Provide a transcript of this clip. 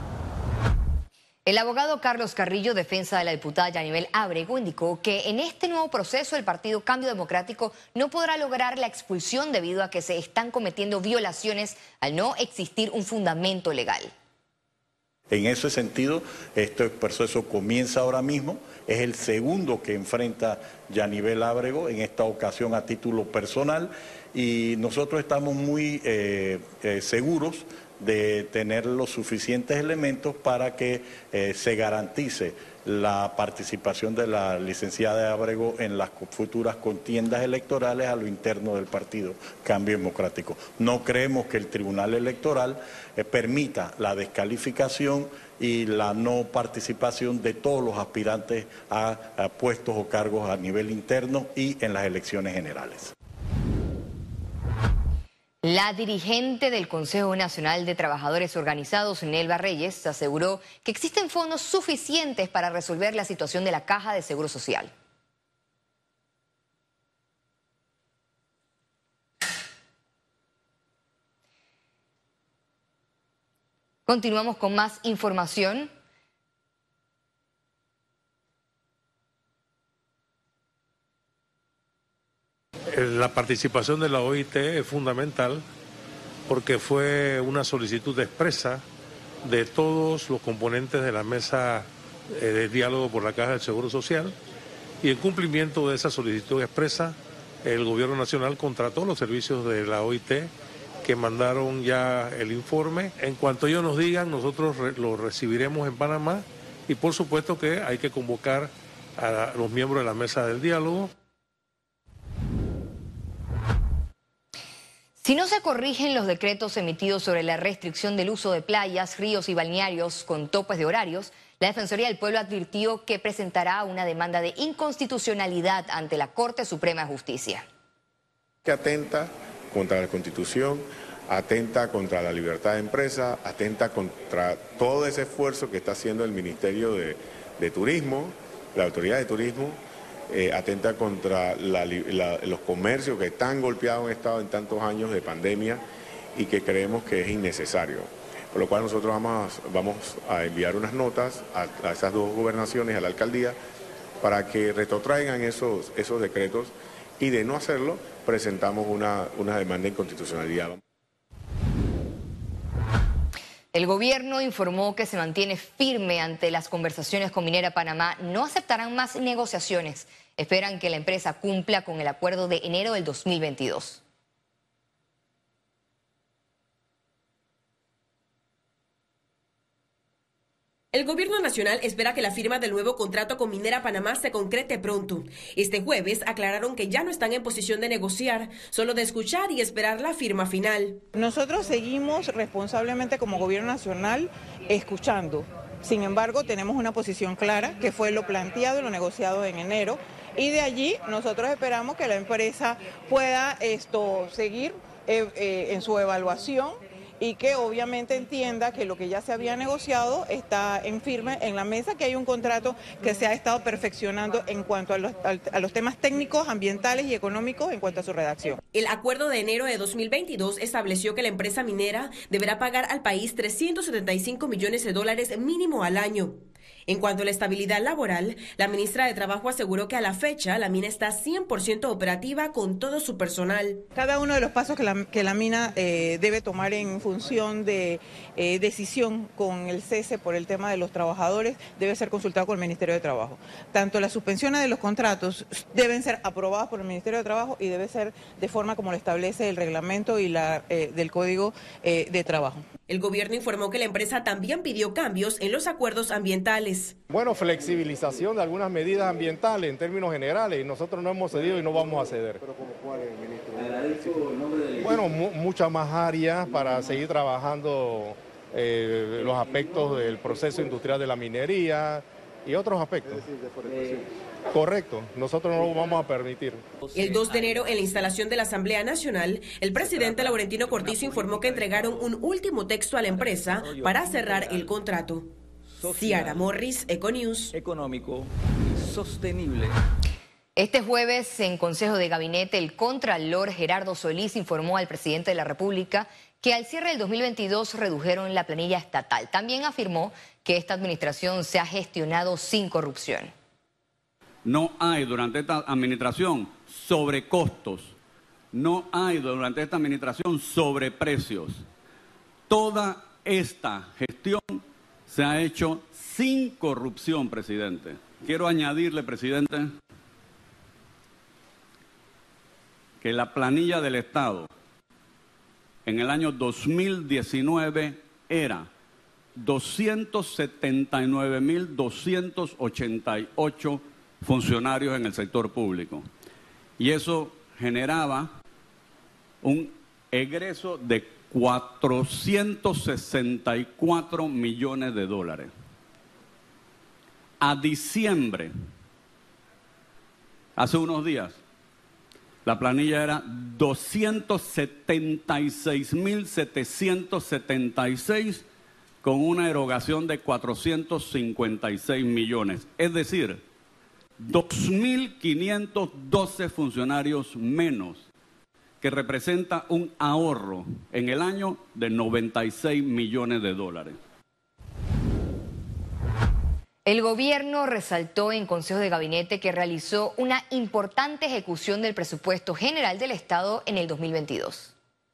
El abogado Carlos Carrillo, defensa de la diputada Yanibel Abrego, indicó que en este nuevo proceso el Partido Cambio Democrático no podrá lograr la expulsión debido a que se están cometiendo violaciones al no existir un fundamento legal. En ese sentido, este proceso comienza ahora mismo, es el segundo que enfrenta Yanivel Ábrego, en esta ocasión a título personal, y nosotros estamos muy eh, eh, seguros de tener los suficientes elementos para que eh, se garantice la participación de la licenciada Abrego en las futuras contiendas electorales a lo interno del partido Cambio Democrático. No creemos que el Tribunal Electoral eh, permita la descalificación y la no participación de todos los aspirantes a puestos o cargos a nivel interno y en las elecciones generales. La dirigente del Consejo Nacional de Trabajadores Organizados, Nelva Reyes, aseguró que existen fondos suficientes para resolver la situación de la Caja de Seguro Social. Continuamos con más información. La participación de la OIT es fundamental porque fue una solicitud expresa de todos los componentes de la mesa eh, de diálogo por la Caja del Seguro Social y en cumplimiento de esa solicitud expresa, el Gobierno Nacional contrató los servicios de la OIT que mandaron ya el informe. En cuanto ellos nos digan, nosotros lo recibiremos en Panamá y por supuesto que hay que convocar a los miembros de la mesa del diálogo. Si no se corrigen los decretos emitidos sobre la restricción del uso de playas, ríos y balnearios con topes de horarios, la Defensoría del Pueblo advirtió que presentará una demanda de inconstitucionalidad ante la Corte Suprema de Justicia. Que atenta contra la Constitución, atenta contra la libertad de empresa, atenta contra todo ese esfuerzo que está haciendo el Ministerio de, de Turismo, la Autoridad de Turismo, eh, atenta contra los comercios que están golpeados en estado en tantos años de pandemia y que creemos que es innecesario. Por lo cual nosotros vamos, vamos a enviar unas notas a, esas dos gobernaciones, a la alcaldía, para que retrotraigan esos, esos decretos y de no hacerlo presentamos una, una demanda de inconstitucionalidad. El gobierno informó que se mantiene firme ante las conversaciones con Minera Panamá. No aceptarán más negociaciones. Esperan que la empresa cumpla con el acuerdo de enero del 2022. El gobierno nacional espera que la firma del nuevo contrato con Minera Panamá se concrete pronto. Este jueves aclararon que ya no están en posición de negociar, solo de escuchar y esperar la firma final. Nosotros seguimos responsablemente como gobierno nacional escuchando. Sin embargo, tenemos una posición clara, que fue lo planteado y lo negociado en enero, y de allí nosotros esperamos que la empresa pueda esto seguir eh, eh, en su evaluación y que obviamente entienda que lo que ya se había negociado está en firme en la mesa, que hay un contrato que se ha estado perfeccionando en cuanto a los, a los temas técnicos, ambientales y económicos en cuanto a su redacción. El acuerdo de enero de 2022 estableció que la empresa minera deberá pagar al país 375 millones de dólares mínimo al año. En cuanto a la estabilidad laboral, la ministra de Trabajo aseguró que a la fecha la mina está 100% operativa con todo su personal. Cada uno de los pasos que la, mina eh, debe tomar en función de eh, decisión con el cese por el tema de los trabajadores debe ser consultado con el Ministerio de Trabajo. Tanto las suspensiones de los contratos deben ser aprobadas por el Ministerio de Trabajo y debe ser de forma como lo establece el reglamento y la, eh, del Código de Trabajo. El gobierno informó que la empresa también pidió cambios en los acuerdos ambientales. Bueno, flexibilización de algunas medidas ambientales en términos generales. Nosotros no hemos cedido y no vamos a ceder. ¿Pero como cuál, ministro? Bueno, muchas más áreas para seguir trabajando eh, los aspectos del proceso industrial de la minería y otros aspectos. Correcto, nosotros no lo vamos a permitir. El 2 de enero, en la instalación de la Asamblea Nacional, el presidente Laurentino Cortizo informó que entregaron un último texto a la empresa para cerrar el contrato. Ciara Morris, Econews. Económico sostenible. Este jueves, en Consejo de Gabinete, el Contralor Gerardo Solís informó al presidente de la República que al cierre del 2022 redujeron la planilla estatal. También afirmó que esta administración se ha gestionado sin corrupción. No hay durante esta administración sobrecostos. No hay durante esta administración sobreprecios. Toda esta gestión se ha hecho sin corrupción, presidente. Quiero añadirle, presidente, que la planilla del Estado en el año 2019 era 279.288 funcionarios en el sector público. Y eso generaba un egreso de 464 millones de dólares. A diciembre, hace unos días, la planilla era 276.776 con una erogación de 456 millones. Es decir, 2.512 funcionarios menos, que representa un ahorro en el año de 96 millones de dólares. El gobierno resaltó en Consejo de Gabinete que realizó una importante ejecución del presupuesto general del Estado en el 2022.